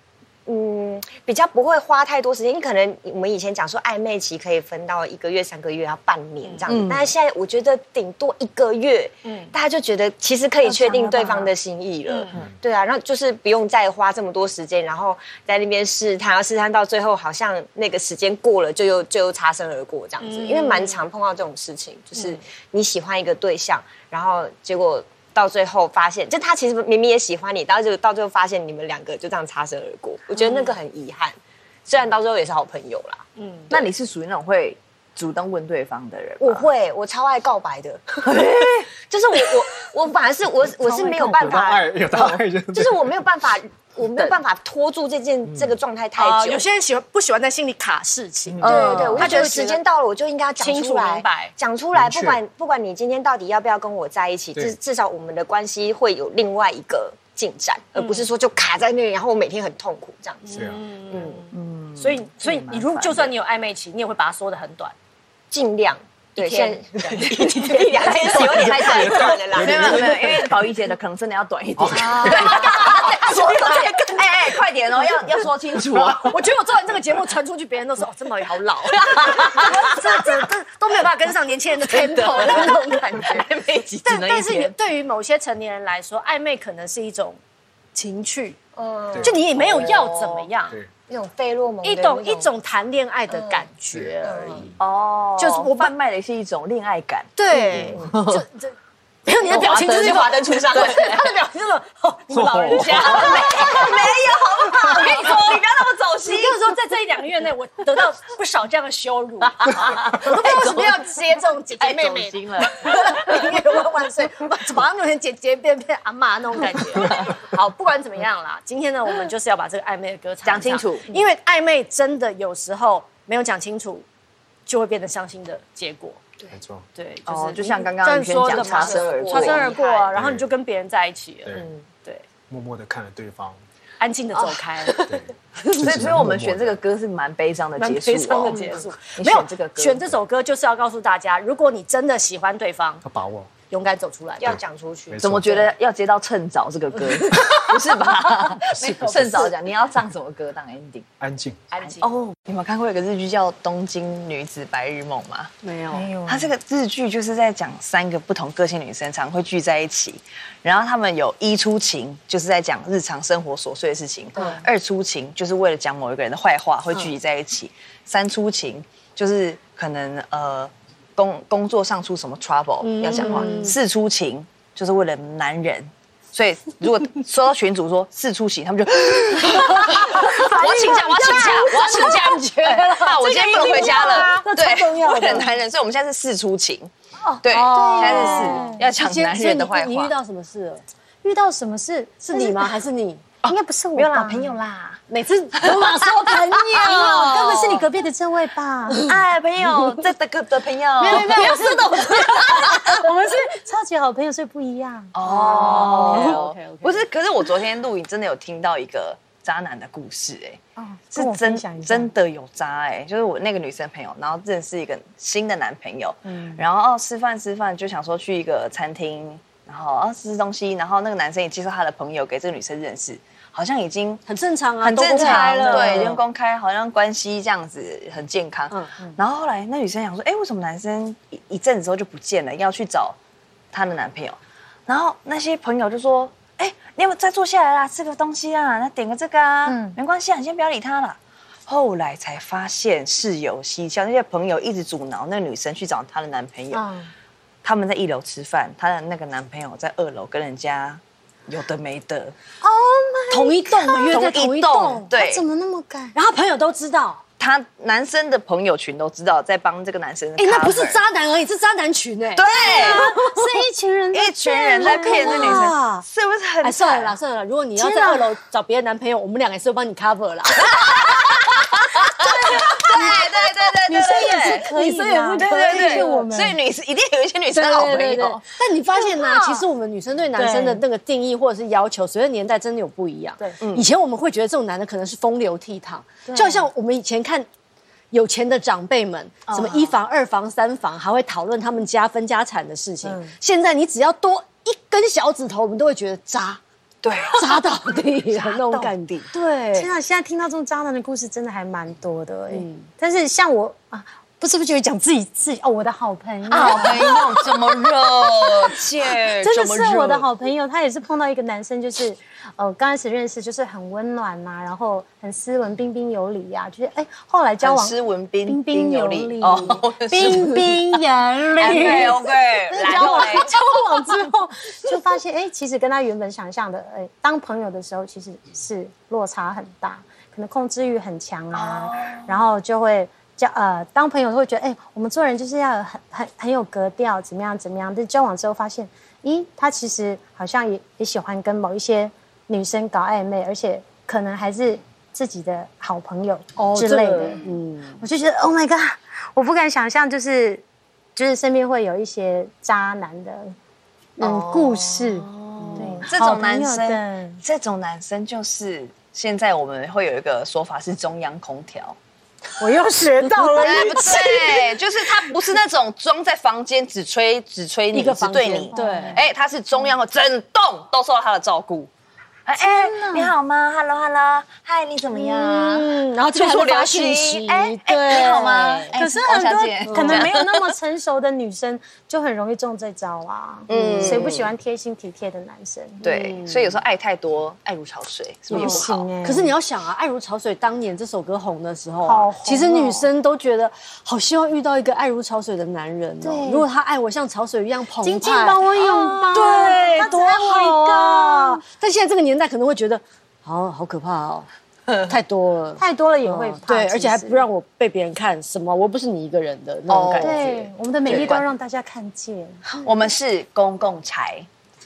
嗯，比较不会花太多时间。你可能我们以前讲说暧昧期可以分到一个月、三个月，要半年这样子。但是现在我觉得顶多一个月，嗯，大家就觉得其实可以确定对方的心意了。对啊，然后就是不用再花这么多时间，然后在那边试探，试探到最后好像那个时间过了，就又就又擦身而过这样子。因为蛮常碰到这种事情，就是你喜欢一个对象，然后结果到最后发现，就他其实明明也喜欢你，但是到最后发现你们两个就这样擦身而过，我觉得那个很遗憾。虽然到最后也是好朋友啦，那你是属于那种会主动问对方的人吗？我会，我超爱告白的，就是我我我本来是我我是没有 办有到法爱，有到爱就是就是我没有办法，我没有办法拖住这件、这个状态太啊，久。有些人喜欢不喜欢在心里卡事情？嗯对对，我他觉就觉得得时间到了，我就应该要讲清楚出来明白，讲出来。明确不管不管你今天到底要不要跟我在一起，对至至少我们的关系会有另外一个进展，而不是说就卡在那里，然后我每天很痛苦这样子。对啊，所以所以你如果就算你有暧昧期，你也会把它缩得很短。尽量对，天现在一两天是有点太太短了啦。没有没有没有，因为宝仪姐的可能真的要短一 点。哦对，说短，哎哎，快点哦，要要 说清楚哦。 我觉得我做完这个节目传出去，别人都说哦，曾宝仪好 老，这这这都没有办法跟上年轻人的 tempo 那种感觉。暧昧期只但能但一是天。对于某些成年人来说，暧昧可能是一种情趣，嗯，就你也没有要怎么样，对，那种费洛蒙的一那种一种谈恋爱的感觉而已。哦，就是我贩卖的是一种恋爱感，对，就这。没有，你 的表情就是一种华灯初上，他的表情就是哦，你们老人 家。我跟你说，你不要那么走心你。跟我说，在这一两个月内，我得到不少这样的羞 辱，哎我都不知道为什么要接这种姐姐妹妹走心了，哎宁愿万万岁，马上就能姐姐变变阿妈那种感觉。 好，不管怎么样啦，今天呢，我们就是要把这个暧昧的歌唱讲清上楚因为暧昧真的有时候没有讲清楚，就会变成伤心的结果。没错，对，就是、哦就像刚刚你说的你嘛讲擦身而过擦身而过啊，厉害然后你就嗯跟别人在一起了，对，对，默默的看着对方，安静的走啊开。对，所以，所以我们选这个个歌是蛮悲伤的蛮结束、哦，悲伤的结束。你没有选这个歌选这首歌就是要告诉大家，如果你真的喜欢对方，要把握，勇敢走出来。要讲出去没。怎么觉得要接到趁早这个 歌？不是吧？趁早讲，你要唱什么歌当 ending？安静，安静。哦，你们有看过一个日剧叫《东京女子白日梦》吗？没有它这个日剧就是在讲三个不同个性女生常会聚在一起，然后她们有一出情，就是在讲日常生活琐碎的事情；二出情就是为了讲某一个人的坏话会聚集在一嗯起；三出情就是可能呃工工作上出什么嗯 trouble 要讲话；四出情就是为了男人。所以，如果收到群主说四出情，他们 就我要请假，我要请假，我要请假，你觉得？ 那我今天不能回家了，这个一定要啊这超重要对，的为了男人，所以我们现在是四出情，哦对，哦现在是四要抢男人的坏你遇话。到什么事了？遇到什么事？是你吗？还是你？哦应该不是我吧，没有啦，朋友啦。每次都老说朋 哦友，哦根本是你隔壁的这位吧？啊哎， 朋友，这的个的朋友，没有没有，没有是的，我们是超级好朋友，所以不一样。哦 OK，OK，OK 不是，可是我昨天录影真的有听到一个渣男的故事，哎，哦，是跟我分享真一下真的有渣哎、就是我那个女生朋友，然后认识一个新的男朋友，嗯然后哦吃饭吃饭就想说去一个餐厅，然后哦吃吃东西，然后那个男生也介绍他的朋友给这个女生认识，好像已经很正常啊，很都正公开常，了对，已经公开，好像关系这样子很健康。嗯然后后来那女生想说，哎、为什么男生一一阵子之后就不见了，要去找她的男朋友？然后那些朋友就说，哎、你有没有再坐下来啦，吃个东西啊，那点个这个啊，嗯没关系啊，你先不要理他了。后来才发现事有蹊跷，那些朋友一直阻挠那女生去找她的男朋嗯友。哦他们在一楼吃饭，她的那个男朋友在二楼跟人家有的没的，同一栋，我们约在同一栋，对，Oh 怎么那么敢？然后朋友都知道。他男生的朋友群都知道在帮这个男生。哎，那不是，渣男而已，是渣男群哎。对，啊是一群 人在一群人在骗那女哇生，是不是很哎，啊惨？算了啦，算了啦。如果你要在二楼找别的男朋友，我们两个也是会帮你 cover 啦。对对对对对，女生也是可以女生也是啦对可以对对，我们所以女生一定有一些女生 好朋友，。但你发现呢、其实我们女生对男生的那个定义或者是要求，随着年代真的有不一样。对，以前我们会觉得这种男的可能是风流倜傥，就好像我们以前看。有钱的长辈们，什么一房、二房、三房，还会讨论他们家分家产的事情。现在你只要多一根小指头，我们都会觉得渣，对， 渣到底的那种感觉。对天，啊，现在听到这种渣男的故事，真的还蛮多的哎、嗯但是像我啊，不知不觉讲自己自己哦，我的好朋友。啊好朋友这么热切， 真这的么是热我的好朋友，他也是碰到一个男生，就是，呃，刚开始认识就是很温暖呐、然后很斯文、彬彬有礼呀、就是哎，后来交很往斯文彬彬彬有礼礼哦， 彬彬有 OK 礼，OK，来 交喽往交往之后，就发现哎、其实跟他原本想象的，哎、当朋友的时候，其实是落差很大，可能控制欲很强啊，然后就会交呃，当朋友会觉得，哎、我们做人就是要很很很有格调，怎么样怎么样。但交往之后发现，咦，他其实好像也也喜欢跟某一些女生搞暧昧，而且可能还是自己的好朋友之类的，嗯，我就觉得 Oh my god，我不敢想象，就是就是身边会有一些渣男的嗯、故事，对，哦嗯这种男好朋友的生，这种男生就是现在我们会有一个说法是中央空调，我又学到了。对不对？就是他不是那种装在房间只吹只吹你，一个只房对间你，对哎，他是中央的整栋都受到他的照顾。哎哎，你好吗？Hello Hello，嗨，你怎么样？嗯，然后就说聊讯息，哎对，你好吗？可是王很小姐多可能没有那么成熟的女生，就很容易中这招啊。嗯，谁不喜欢贴心体贴的男生？对，所以有时候爱太多，爱如潮水，是不是也不不好？行哎。可是你要想啊，《爱如潮水》当年这首歌红的时候啊、好红哦其实女生都觉得好希望遇到一个爱如潮水的男人哦。对如果他爱我像潮水一样澎湃，啊紧紧把我拥抱，对，他只多爱我一好个啊！但现在这个年代可能会觉得，好好可怕 哦，太多了，太多了也会哦怕，对，其实而且还不让我被别人看什么，我不是你一个人的那种哦感觉。对我们的美丽都要让大家看见。我们是公共财，